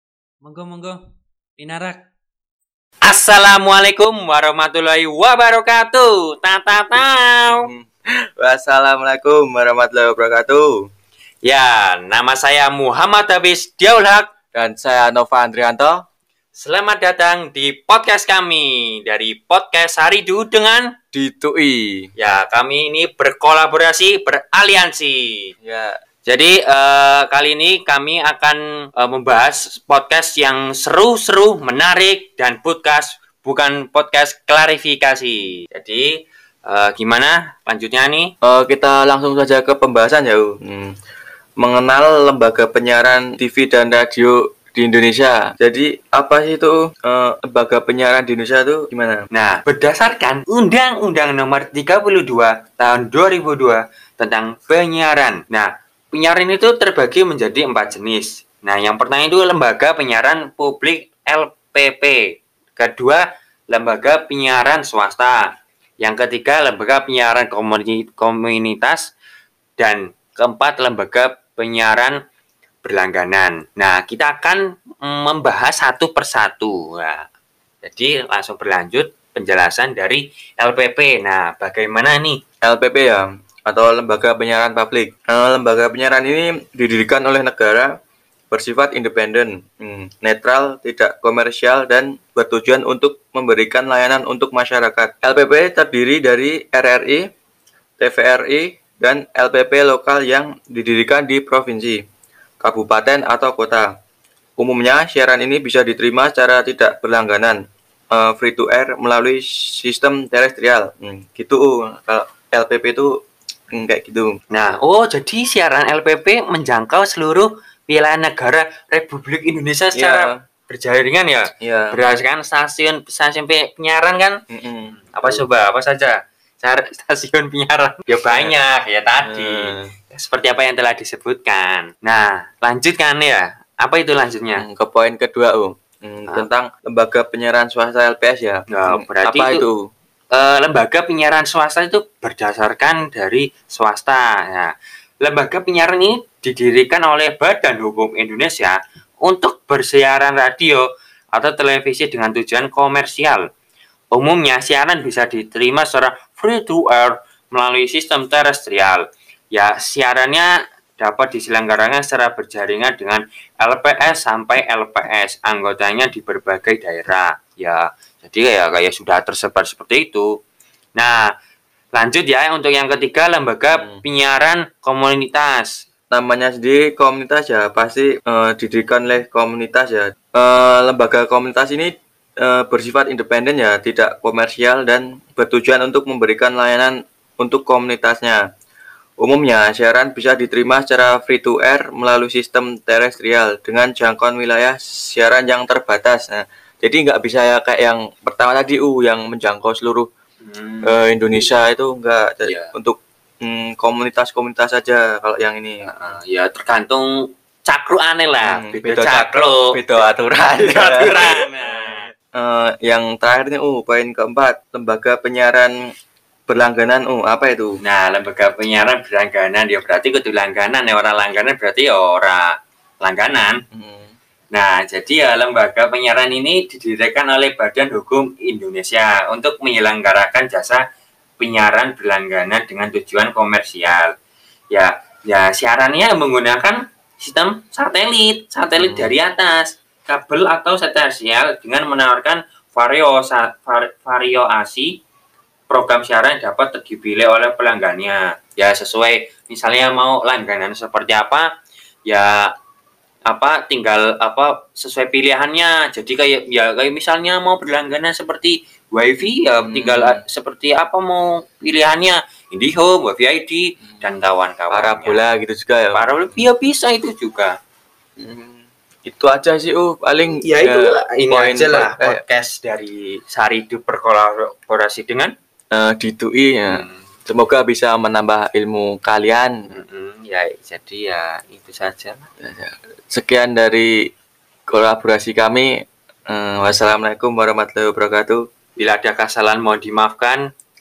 Pinarak. Assalamualaikum warahmatullahi wabarakatuh. Tatatau. Wassalamualaikum warahmatullahi wabarakatuh. Ya, nama saya Muhammad Habis Diaulhak. Dan saya Nova Andrianto. Selamat datang di podcast kami dari podcast Haridu dengan Ditui. ya kami ini berkolaborasi beraliansi. Ya, Jadi eh, kali ini kami akan eh, membahas podcast yang seru-seru, menarik dan podcast bukan podcast klarifikasi. Jadi eh, gimana lanjutnya nih? eh, kita langsung saja ke pembahasan ya. U. Hmm. Mengenal lembaga penyiaran TV dan radio di Indonesia. Jadi apa sih itu eh, lembaga penyiaran di Indonesia itu gimana? Nah, berdasarkan Undang-Undang Nomor 32 Tahun 2002 tentang penyiaran. Nah, penyiaran itu terbagi menjadi empat jenis. Nah, yang pertama itu lembaga penyiaran publik LPP. Kedua, lembaga penyiaran swasta. Yang ketiga, lembaga penyiaran komuni- komunitas. Dan keempat, lembaga penyiaran berlangganan. Nah, kita akan membahas satu persatu. Nah, jadi langsung berlanjut penjelasan dari LPP. Nah, bagaimana nih? LPP ya atau lembaga penyiaran publik. Eh, lembaga penyiaran ini didirikan oleh negara bersifat independen, hmm, netral, tidak komersial dan bertujuan untuk memberikan layanan untuk masyarakat. LPP terdiri dari RRI, TVRI, dan LPP lokal yang didirikan di provinsi, kabupaten atau kota. Umumnya siaran ini bisa diterima secara tidak berlangganan, eh, free to air melalui sistem terestrial. Hmm, gitu. Kalau LPP itu kayak gitu. Nah, oh jadi siaran LPP menjangkau seluruh wilayah negara Republik Indonesia secara berjaringan ya. Iya. Berdasarkan stasiun stasiun pe- penyiaran kan? Mm-mm. Apa coba? Apa saja? Stasiun penyiaran. Ya banyak ya tadi. Hmm. Seperti apa yang telah disebutkan. Nah, lanjutkan ya. Apa itu lanjutnya? Hmm, ke poin kedua, Um. Hmm, Ah. tentang lembaga penyiaran swasta LPS ya. Nah, Hmm, berarti apa itu- itu? Eh, lembaga penyiaran swasta itu berdasarkan dari swasta. Ya. Lembaga penyiaran ini didirikan oleh Badan Hukum Indonesia untuk bersiaran radio atau televisi dengan tujuan komersial. Umumnya siaran bisa diterima secara free to air melalui sistem terestrial. Ya, siarannya dapat diselenggarakan secara berjaringan dengan LPS sampai LPS anggotanya di berbagai daerah. Ya, jadi kayak kayak sudah tersebar seperti itu. Nah, lanjut ya untuk yang ketiga lembaga Hmm. penyiaran komunitas. Namanya sendiri komunitas ya, pasti eh, didirikan oleh komunitas ya. Eh, lembaga komunitas ini eh, bersifat independen ya, tidak komersial dan bertujuan untuk memberikan layanan untuk komunitasnya. Umumnya, siaran bisa diterima secara free to air melalui sistem terestrial dengan jangkauan wilayah siaran yang terbatas. Nah, jadi nggak bisa ya kayak yang pertama tadi U yang menjangkau seluruh eh, Indonesia itu enggak Iya. untuk mm, komunitas-komunitas saja kalau yang ini Heeh, ya tergantung cakru aneh lah, Hmm, beda, beda cakru, beda aturan beda aturan. Nah. Eh, yang terakhir nih uh poin keempat lembaga penyiaran berlangganan uh apa itu Nah, lembaga penyiaran berlangganan ya berarti kudu langganan ya orang langganan berarti ya orang langganan. Hmm, Nah, jadi ya lembaga penyiaran ini didirikan oleh Badan Hukum Indonesia untuk menyelenggarakan jasa penyiaran berlangganan dengan tujuan komersial. Ya, ya siarannya menggunakan sistem satelit, satelit Hmm. dari atas, kabel atau terestrial dengan menawarkan vario var- variasi program siaran yang dapat dipilih oleh pelanggannya. Ya sesuai misalnya mau langganan seperti apa, ya apa tinggal apa sesuai pilihannya. Jadi kayak ya kayak misalnya mau berlangganan seperti wifi ya Hmm. tinggal a- seperti apa mau pilihannya. IndiHome, wifi ID dan kawan-kawan parabola gitu juga ya? Parabola ya bisa itu juga. Hmm, itu aja sih uh paling ya itu lah ini aja lah eh, podcast dari Saridu berkolaborasi dengan eh, di TUI ya. Hmm, semoga bisa menambah ilmu kalian. Mm-mm, ya jadi ya itu saja. Sekian dari kolaborasi kami. Eh, wassalamualaikum warahmatullahi wabarakatuh. Bila ada kesalahan mohon dimaafkan.